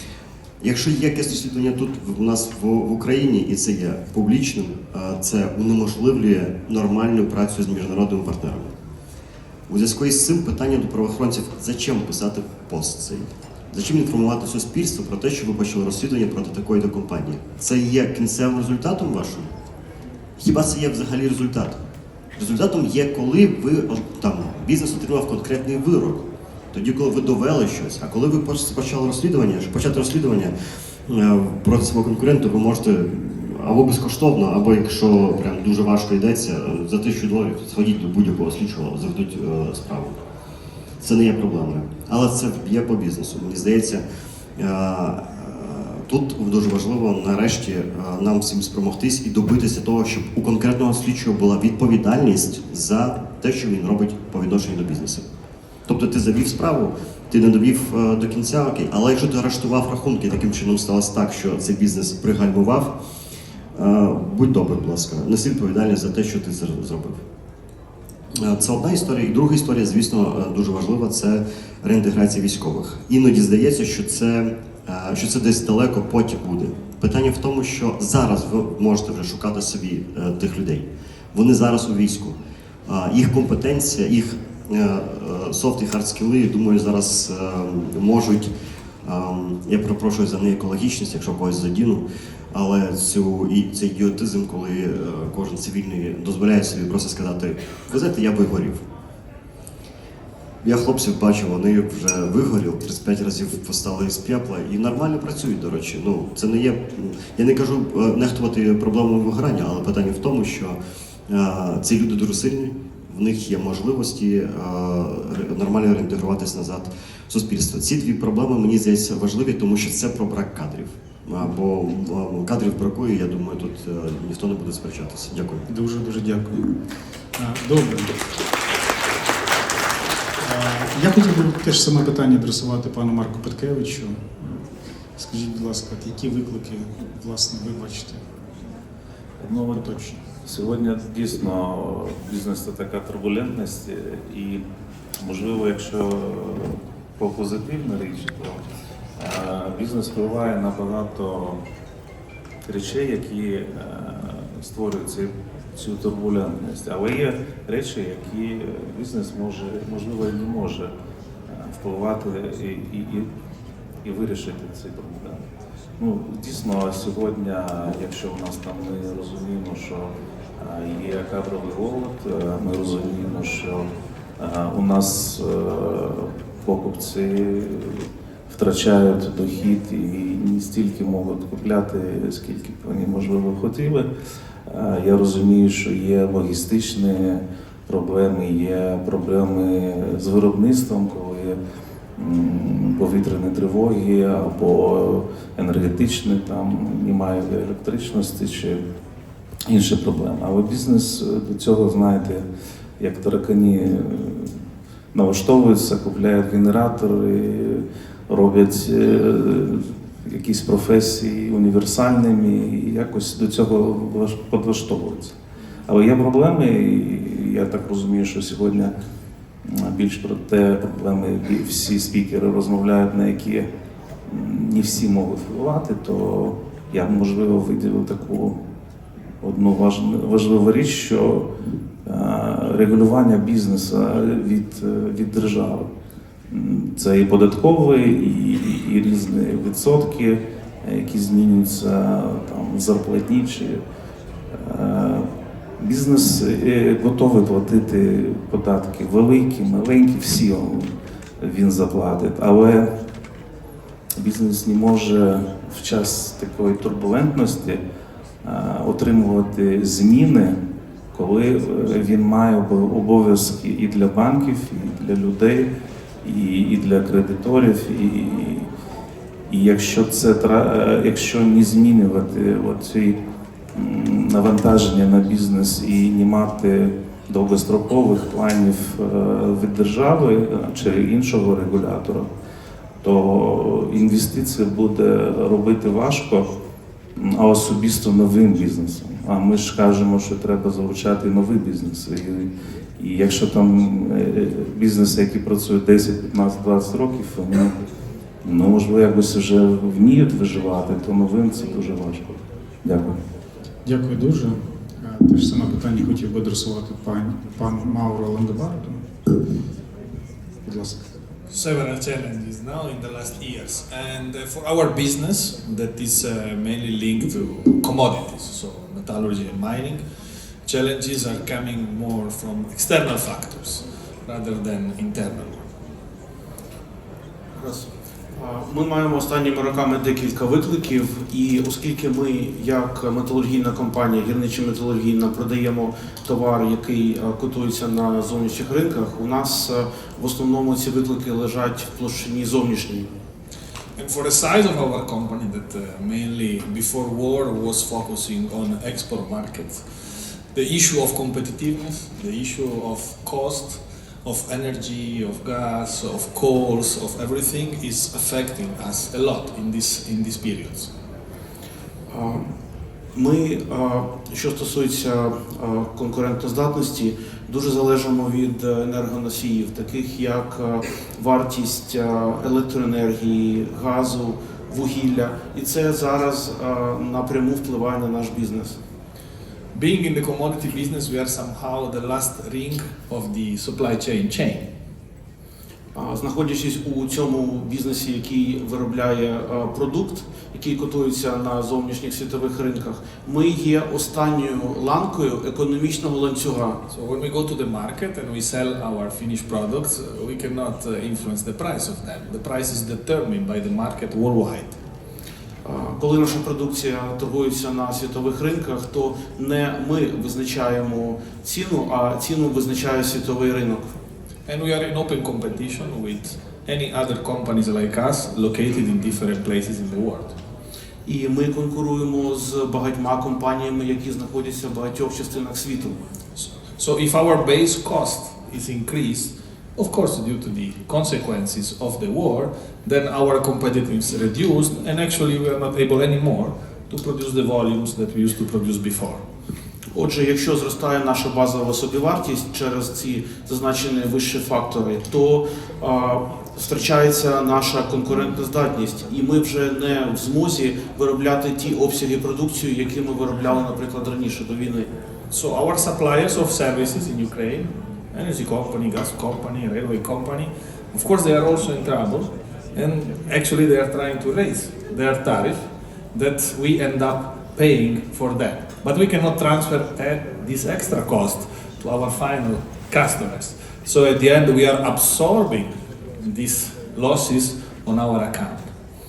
Якщо є якесь розслідування тут у нас в, в Україні, і це є публічним, це унеможливлює нормальну працю з міжнародними партнерами. У зв'язку із цим питання до правоохоронців: зачем писати пост цей? Зачем інформувати суспільство про те, що ви почали розслідування проти такої компанії? Це є кінцевим результатом вашим? Хіба це є взагалі результат? Результатом є, коли ви там бізнес отримав конкретний вирок. Тоді, коли ви довели щось, а коли ви почали розслідування, почати розслідування е, проти свого конкурента, ви можете або безкоштовно, або якщо прям дуже важко йдеться, за тисячу доларів сходіть до будь-якого слідчого, заведуть е, справу. Це не є проблемою. Але це є по бізнесу. Мені здається, е, тут дуже важливо нарешті е, нам всім спромогтись і добитися того, щоб у конкретного слідчого була відповідальність за те, що він робить по відношенню до бізнесу. Тобто ти завів справу, ти не довів е, до кінця, окей, але якщо ти арештував рахунки, таким чином сталося так, що цей бізнес пригальмував, е, будь добрий, будь ласка, неси відповідальність за те, що ти зробив. Це одна історія. І друга історія, звісно, дуже важлива це реінтеграція військових. Іноді здається, що це, що це десь далеко потім буде. Питання в тому, що зараз ви можете вже шукати собі е, тих людей. Вони зараз у війську. Їх компетенція, їх софт і хард скіли, думаю, зараз е, можуть. Я перепрошую за неекологічність, якщо когось задіну, але цю і цей ідіотизм, коли е, кожен цивільний дозволяє собі просто сказати, ви знаєте, я вигорів. Я хлопців бачу, вони вже вигоріли, 35 разів постали з пепла і нормально працюють, до речі. Ну, це не є. Я не кажу е, нехтувати проблемою вигорання, але питання в тому, що е, ці люди дуже сильні, в них є можливості е, нормально реінтегруватися назад в суспільство. Ці дві проблеми мені здається важливі, тому що це про брак кадрів. А, Бо кадрів бракує, я думаю, тут ніхто не буде сперечатися. Дякую. Дуже дуже дякую. Добре. Я хотів би теж саме питання адресувати пану Марку Петкевичу. Скажіть, будь ласка, які виклики власне ви бачите? Ну, Точно. сьогодні дійсно бізнес це така турбулентність, і можливо, якщо по позитивна річ, то е, бізнес впливає на багато речей, які е, створюють ці цю турбулентність. Але є речі, які бізнес може, можливо, і не може е, впливати і, і, і, і вирішити ці проблеми. Ну, дійсно, сьогодні, якщо у нас там ми розуміємо, що е, є кадровий голод, е, ми розуміємо, що е, у нас е, покупці втрачають дохід і не стільки можуть купляти, скільки вони можливо хотіли. Е, Я розумію, що є логістичні проблеми, є проблеми з виробництвом, коли повітряні тривоги або енергетичні, там немає електричності чи інші проблеми. Але бізнес до цього, знаєте, як таракані е, налаштовуються, купляють генератори, роблять е, якісь професії універсальними і якось до цього підлаштовуються. Але є проблеми, і я так розумію, що сьогодні більш про те проблеми всі спікери розмовляють, на які не всі можуть впливати, то я б можливо виділив таку одну важливу річ, що е, регулювання бізнесу від, е, від держави. Це і податкові, і, і, різні відсотки, які змінюються там зарплатні чи е, бізнес е, готовий платити податки великі, маленькі, всі він заплатить. Але бізнес не може в час такої турбулентності е, отримувати зміни, коли він має обов'язки і для банків, і для людей, і, і для кредиторів. І, і якщо це е, якщо не змінювати оці навантаження на бізнес і не мати довгострокових планів е, від держави е, чи іншого регулятора, то інвестиції буде робити важко, а особисто новим бізнесом. А ми ж кажемо, що треба залучати новий бізнес. І, і якщо там е, бізнеси, які працюють 10, 15, 20 років, вони ну, можливо якось вже вміють виживати, то новим це дуже важко. Дякую. Дякую дуже. Е, Те ж саме питання хотів би адресувати пан, пан Мауро Лангобарду. Будь ласка. several challenges now in the last years. And uh, for our business, that is uh, mainly linked to commodities, so metallurgy and mining, challenges are coming more from external factors rather than internal. Раз. Ми маємо останніми роками декілька викликів, і оскільки ми, як металургійна компанія, гірничо металургійна, продаємо товар, який а, котується на зовнішніх ринках, у нас в основному ці виклики лежать в площині зовнішній. And for the size of our company, that uh, mainly before war was focusing on export markets, the issue of competitiveness, the issue of cost, of energy, of gas, of coals, of everything is affecting us a lot in this in these periods. Ми, що стосується конкурентоздатності, дуже залежимо від енергоносіїв, таких як вартість електроенергії, газу, вугілля, і це зараз напряму впливає на наш бізнес. Being in the commodity business, we are somehow the last ring of the supply chain chain. Знаходячись у цьому бізнесі, який виробляє продукт, який котується на зовнішніх світових ринках, ми є останньою ланкою економічного ланцюга. So when we go to the market and we sell our finished products, uh, we cannot uh, influence the price of them. The price is determined by the market worldwide. Коли наша продукція торгується на світових ринках, то не ми визначаємо ціну, а ціну визначає світовий ринок. And we are in open competition with any other companies like us located in different places in the world. І ми конкуруємо з багатьма компаніями, які знаходяться в багатьох частинах світу. So if our base cost is increased, of course due to the consequences of the war, then our competitiveness reduced and actually we are not able anymore to produce the volumes that we used to produce before. Отже, якщо зростає наша базова собівартість через ці зазначені вищі фактори, то а, втрачається наша конкурентоздатність, і ми вже не в змозі виробляти ті обсяги продукції, які ми виробляли, наприклад, раніше до війни. So our suppliers of services in Ukraine, energy company, gas company, railway company, of course they are also in trouble, and actually they are trying to raise their tariff that we end up paying for them. But we cannot transfer uh, this extra cost to our final customers. So at the end we are absorbing these losses on our account.